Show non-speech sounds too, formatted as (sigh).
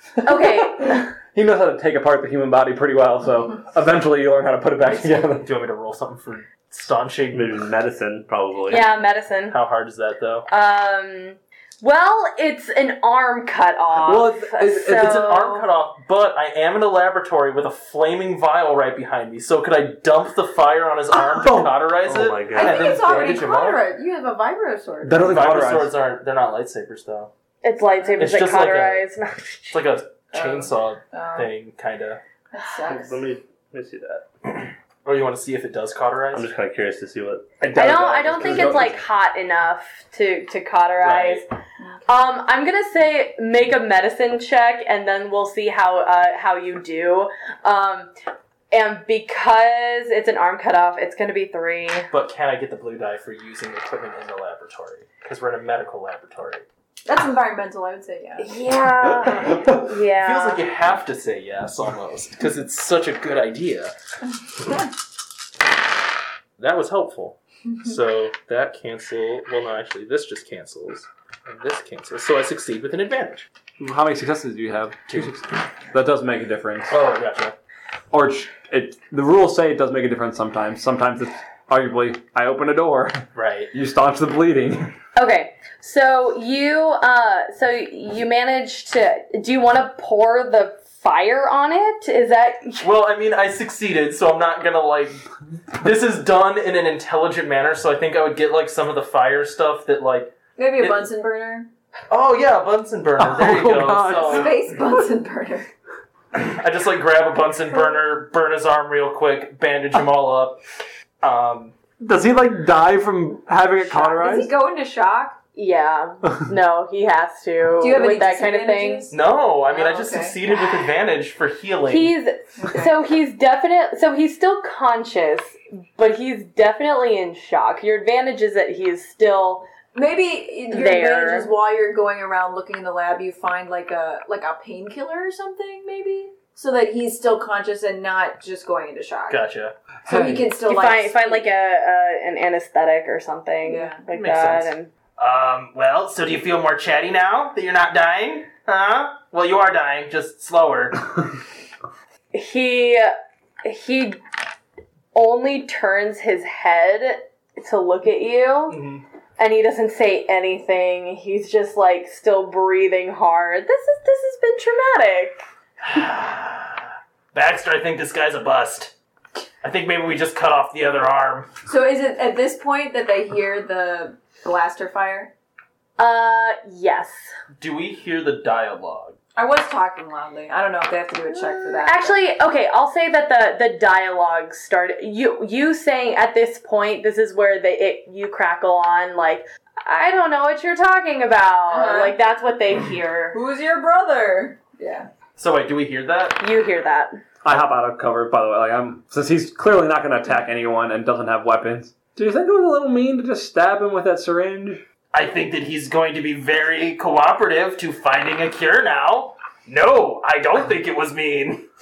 (laughs) Okay. He knows how to take apart the human body pretty well, (laughs) so eventually you learn how to put it back (laughs) Do together. you want me to roll something for staunching? Maybe medicine, probably. yeah, medicine. How hard is that, though? Um. Well, it's an arm cut off. Well, it's- it's- it's Uh, so... It's an arm cut off, but I am in a laboratory with a flaming vial right behind me. So could I dump the fire on his arm to Oh. cauterize Oh it? my God. I And think then it's already bandage him up? cauterized. You have a vibro sword. That doesn't Vibro cauterize. swords aren't. They're not lightsabers though. It's lightsabers It's that just like a- cauterize. (laughs) It's like a chainsaw Oh, thing, kind of. that Let sucks. me, let me see that. Or you want to see if it does cauterize? I'm just kind of curious to see what. I don't. I don't think it's like hot enough to to cauterize. Um, I'm gonna say make a medicine check, and then we'll see how uh, how you do. Um, and because it's an arm cut off, it's gonna be three. But can I get the blue dye for using equipment in the laboratory? Because we're in a medical laboratory. That's environmental, I would say, yeah. Yeah. It feels Yeah. like you have to say yes almost because it's such a good idea. that was helpful. So that cancel. Well, no, actually, this just cancels. And this cancels. So I succeed with an advantage. How many successes do you have? Two. That does make a difference. Oh, gotcha. Or it, it, the rules say it does make a difference sometimes. Sometimes it's arguably, I open a door, Right. you staunch the bleeding. Okay. So you uh, so you managed to. Do you want to pour the fire on it? Is that Well, I mean, I succeeded, so I'm not gonna like. This is done in an intelligent manner, so I think I would get like some of the fire stuff that like. (laughs) Maybe a It- Bunsen burner. Oh yeah, Bunsen burner. There (laughs) you Oh, go. God. So- Space Bunsen burner. I just like grab a Bunsen burner, burn his arm real quick, bandage him all up. Um, (laughs) Does he like die from having it Does he cauterized? go into shock? yeah? (laughs) No, he has to. Do you have with any that kind of thing? disadvantages? no, I mean I just Oh, okay. succeeded with advantage for healing. He's so he's definitely so he's still conscious, but he's definitely in shock. Your advantage is that he is still Maybe your There. advantage is while you're going around looking in the lab, you find like a like a painkiller or something, maybe, so that he's still conscious and not just going into shock. gotcha. So he can still you like find find like a, speak. a an anesthetic or something Yeah. like Makes that. sense. And Um, well, so do you feel more chatty now that you're not dying? Huh? Well, you are dying, just slower. (sighs) he he only turns his head to look at you, and he doesn't say anything. He's just like still breathing hard. This is this has been traumatic. Baxter, I think this guy's a bust. I think maybe we just cut off the other arm. So is it at this point that they hear the blaster fire? Uh, yes. Do we hear the dialogue? I was talking loudly. I don't know if they have to do a check for that. Actually, okay, I'll say that the the dialogue started. You you saying at this point, this is where the it you crackle on like I don't know what you're talking about. Uh-huh. Like that's what they but- hear. who's your brother? Yeah. So wait, do we hear that? You hear that? I hop out of cover, by the way. Like I'm, since he's clearly not going to attack anyone and doesn't have weapons. Do you think it was a little mean to just stab him with that syringe? I think that he's going to be very cooperative to finding a cure now. No, I don't think it was mean.